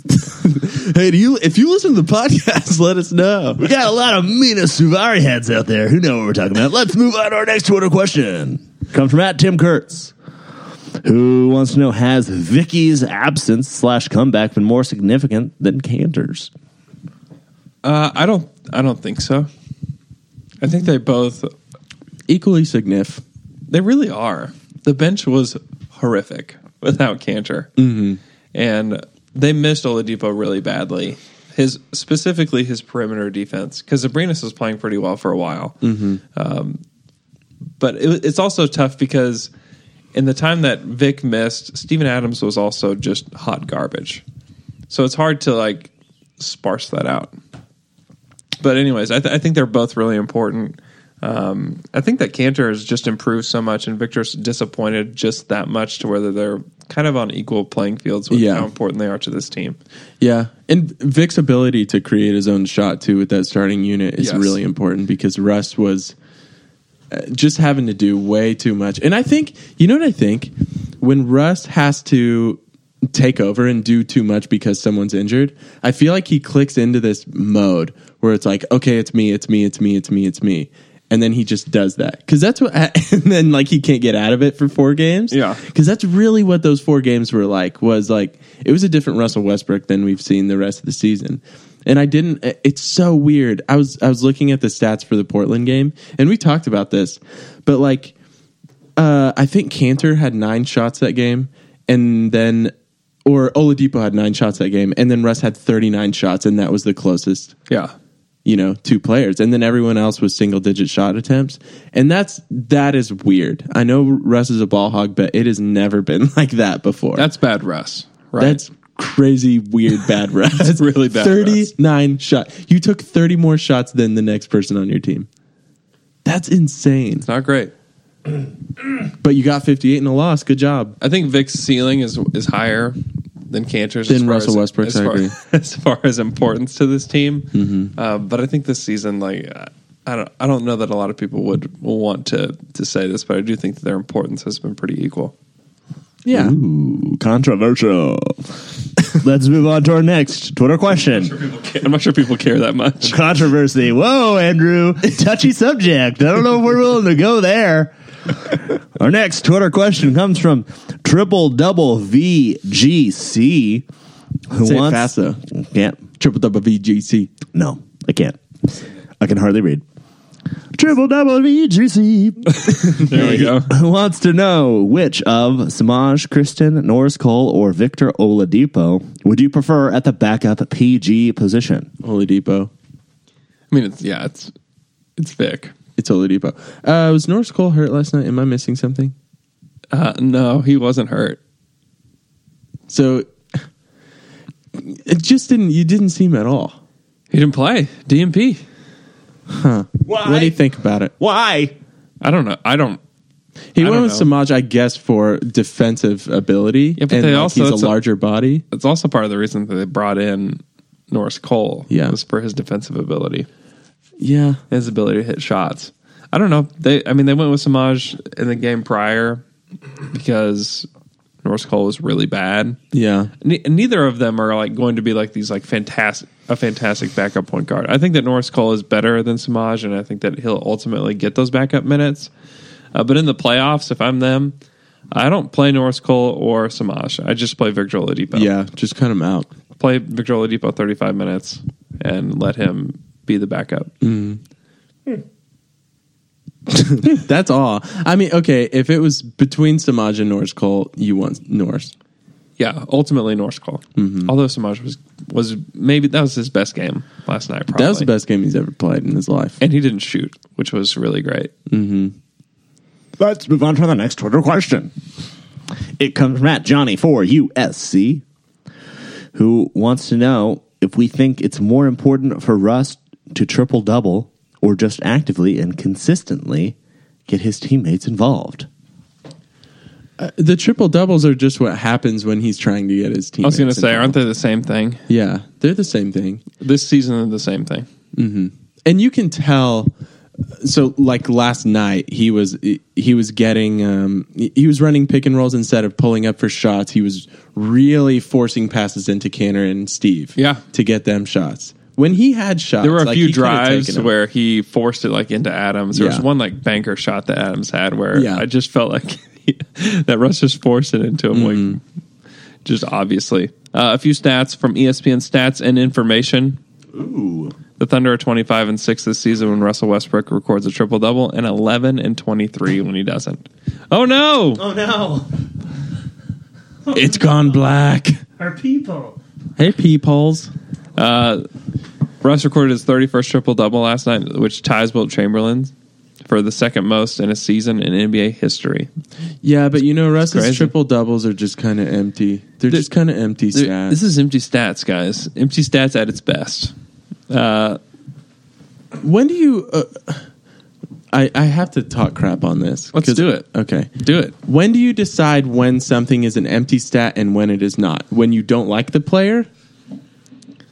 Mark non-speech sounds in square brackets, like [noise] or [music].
hey, do you if you listen to the podcast, let us know. We got a lot of Mina Suvari heads out there who know what we're talking about. Let's move on to our next Twitter question. Comes from at Tim Kurtz, who wants to know has Vicky's absence slash comeback been more significant than Cantor's? Uh, I don't. I don't think so. I think they both. Equally signif. They really are. The bench was horrific [laughs] without Cantor, mm-hmm. and they missed Oladipo really badly. His specifically his perimeter defense because Zabrinas was playing pretty well for a while. but it, it's also tough because in the time that Vic missed, Steven Adams was also just hot garbage. So it's hard to like sparse that out. But anyways, I, th- I think they're both really important. Um, I think that Cantor has just improved so much, and Victor's disappointed just that much to whether they're kind of on equal playing fields with Yeah. how important they are to this team. Yeah, and Vic's ability to create his own shot too with that starting unit is Yes. really important because Russ was uh, just having to do way too much. And I think you know what I think when Russ has to take over and do too much because someone's injured, I feel like he clicks into this mode where it's like, okay, it's me, it's me, it's me, it's me, it's me. And then he just does that because that's what, [laughs] and then like he can't get out of it for four games Yeah. because that's really what those four games were like was like it was a different russell westbrook than we've seen the rest of the season and i didn't it's so weird i was i was looking at the stats for the portland game and we talked about this but like uh i think cantor had nine shots that game and then or oladipo had nine shots that game and then russ had 39 shots and that was the closest Yeah. you know two players and then everyone else was single digit shot attempts and that's that is weird i know russ is a ball hog but it has never been [laughs] like that before That's bad, Russ. Right. that's crazy weird [laughs] bad russ that's really bad 39 shot you took 30 more shots than the next person on your team that's insane not great. but you got 58 in a loss good job I think Vic's ceiling is is higher than Cantor's. Than as far Russell as- Westbrook's, as I far, agree. [laughs] Mm-hmm. As far as importance to this team, Uh, but I think this season, like I- I don't, I don't know that a lot of people would will want to to say this, but I do think that their importance has been pretty equal. yeah Ooh, controversial. [laughs] Let's move on to our next Twitter question. [laughs] I'm not sure people care that [laughs] much. Controversy. Whoa, Andrew. Touchy subject. I don't know if we're willing to go there. Our next Twitter question comes from Triple Double VGC. Who Say it wants? fast, though. Can't. triple double vgc No, I can't. I can hardly read. Triple Double VGC. There we go. who wants to know which of Samaj, Kristen, Norris Cole, or Victor Oladipo would you prefer at the backup PG position? [laughs] oladipo I mean, it's yeah, it's it's Vic. it's oladipo uh was norris cole hurt last night am i missing something Uh, no, he wasn't hurt. So it just didn't. You didn't seem at all. He didn't play DMP. Why? What do you think about it? Why? I don't know. I don't. He I went don't with know. Samaj, I guess, for defensive ability. Yeah, but they also- he's it's a a- larger body. That's also part of the reason that they brought in Norris Cole. Yeah. was for his defensive ability. Yeah, his ability to hit shots. I don't know. They, I mean, they went with Samaj in the game prior because Norris Cole was really bad. yeah. Ne- neither of them are like going to be like these like fantastic a fantastic backup point guard. I think that Norris Cole is better than Samaj, and I think that he'll ultimately get those backup minutes. Uh, but in the playoffs, if I'm them, I don't play Norris Cole or Samaj. I just play Victor Oladipo. Yeah, just cut him out. play Victor Oladipo 35 minutes and let him be the backup. That's all. I mean, okay, if it was between Samaj and Norris Cole, you want Norris. Yeah, ultimately Norse Call. Mm-hmm. Although Samaj was was maybe that was his best game last night. Probably That was the best game he's ever played in his life. and he didn't shoot, which was really great. Let's move on to the next Twitter question. It comes from at Johnny for USC, who wants to know if we think it's more important for Russ to triple double or just actively and consistently get his teammates involved. The triple doubles are just what happens when he's trying to get his team. I was going to say, aren't they the same thing? Yeah, they're the same thing. This season, they're the same thing. and you can tell so like last night he was he was getting um he was running pick and rolls instead of pulling up for shots he was really forcing passes into Canner and Steve Yeah. to get them shots when he had shots There were a like, few he could have drives [laughs] taken 'em. where he forced it like into Adams. There Yeah. was one like banker shot that Adams had where Yeah. I just felt like [laughs] that Russ just forced it into him. Like Mm-hmm. just obviously uh, a few stats from ESPN stats and information. The Thunder are 25 and 6 this season when Russell Westbrook records a triple double and 11 and 23 when he doesn't. Oh no! Oh no, it's gone black Our people. hey peepholes Russ recorded his 31st triple double last night, which ties Wilt Chamberlain's for the second most in a season in NBA history. yeah but you know Russ's crazy. triple doubles are just kind of empty they're just kind of empty There- stats This is empty stats, guys. Empty stats at its best. when do you uh, I, I have to talk crap on this. Let's 'Cause- do it. Okay. Do it. When do you decide when something is an empty stat and when it is not? When you don't like the player?